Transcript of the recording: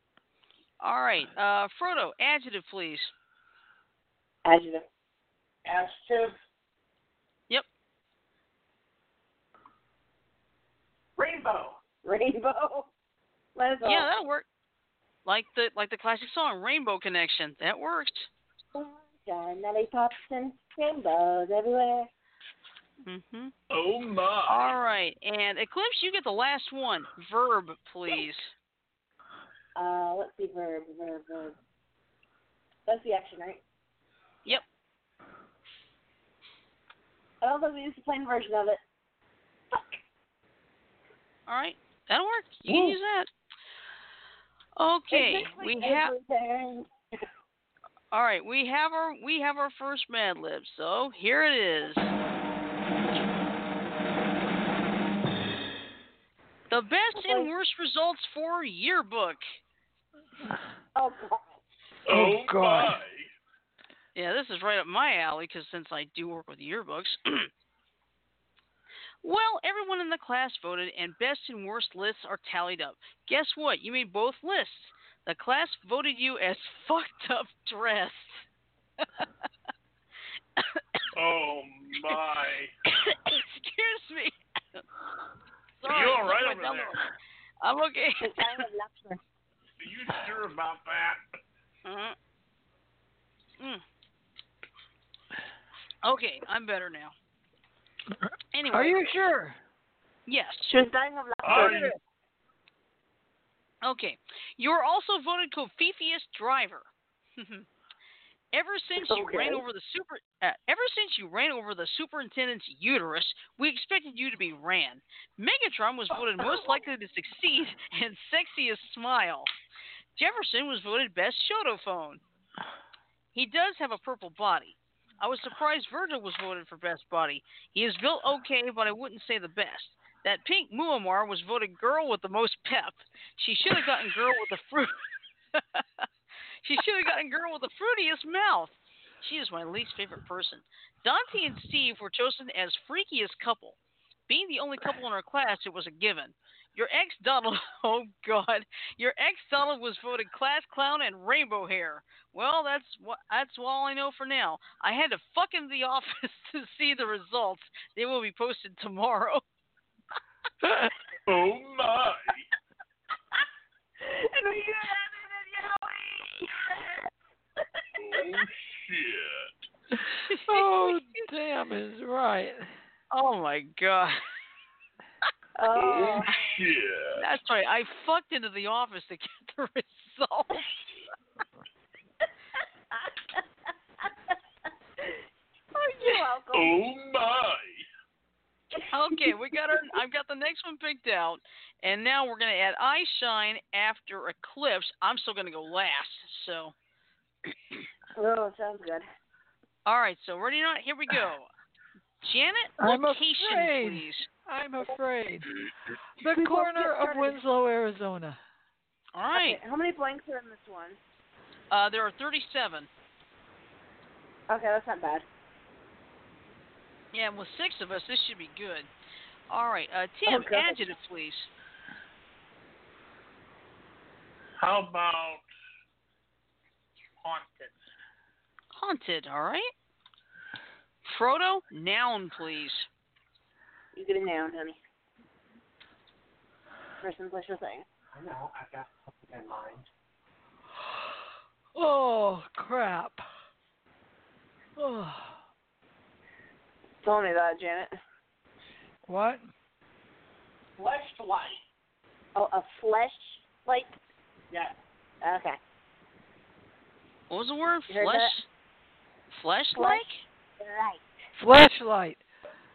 All right, uh, Frodo. Adjective, please. Adjective. Adjective. Yep. Rainbow. Rainbow. Let us Yeah, that'll work. Like the like the classic song, Rainbow Connection. That works. all. Done. Lollipops and rainbows everywhere. hmm Oh my. All right, and Eclipse, you get the last one. Verb, please. Uh, let's see, verb, verb, verb. That's the action, right? Yep. I don't think we used the plain version of it. All right, that'll work. You can use that. Okay, It's just like we have. everything. All right, we have our we have our first Mad Lib, so here it is. The best and worst results for yearbook. Oh, God. Oh Oh, God. Yeah, this is right up my alley because since I do work with yearbooks. well, everyone in the class voted, and best and worst lists are tallied up. Guess what? You made both lists. The class voted you as fucked up dressed. my. Oh my. Excuse me. Sorry, You all right my over dumb- there? I'm okay. The time of luxury. Are you sure about that? Uh-huh. Mm. Okay, I'm better now. Anyway, Are you sure? yes. Should I have left Are it? you- Okay. You were also voted cofifiest driver. ever since you Okay. ran over the super, uh, ever since you ran over the superintendent's uterus, we expected you to be ran. Megatron was voted most likely to succeed and sexiest smile. Jefferson was voted best shoto phone. He does have a purple body. I was surprised Virgil was voted for best body. He is built okay, but I wouldn't say the best. That pink Muammar was voted girl with the most pep. She should have gotten girl with the fruit. she should have gotten girl with the fruitiest mouth. She is my least favorite person. Dante and Steve were chosen as freakiest couple. Being the only couple in our class, it was a given. Your ex Donald, oh God, your ex Donald was voted class clown and rainbow hair. Well, that's what that's all I know for now. I had to fuck into the office to see the results. They will be posted tomorrow. Oh my! And we edited Oh shit! Oh, damn is right. oh my God. Oh Oh. shit! That's right. I fucked into the office to get the results. You're welcome. Oh my! Okay, we got our. I've got the next one picked out, and now we're gonna add eye shine after eclipse. I'm still gonna go last. So, Oh, sounds good. all right. So ready or not, here we go. Janet, I'm afraid. location, please. I'm afraid. The corner of Winslow, Arizona. All right. Okay, how many blanks are in this one? Uh, there are 37. Okay, that's not bad. Yeah, and with six of us, this should be good. All right. Uh, Tim, Okay. adjective, please. How about haunted? Haunted. All right. Frodo, noun, please. You get a noun, honey. Person, place, or thing. I know. I got something in mind. Oh, crap. Oh, Tell me that, Janet. what? Flashlight. Oh, a flesh like. Yeah. Okay. What was the word? You heard Flesh. Flesh-like. Right. Flashlight.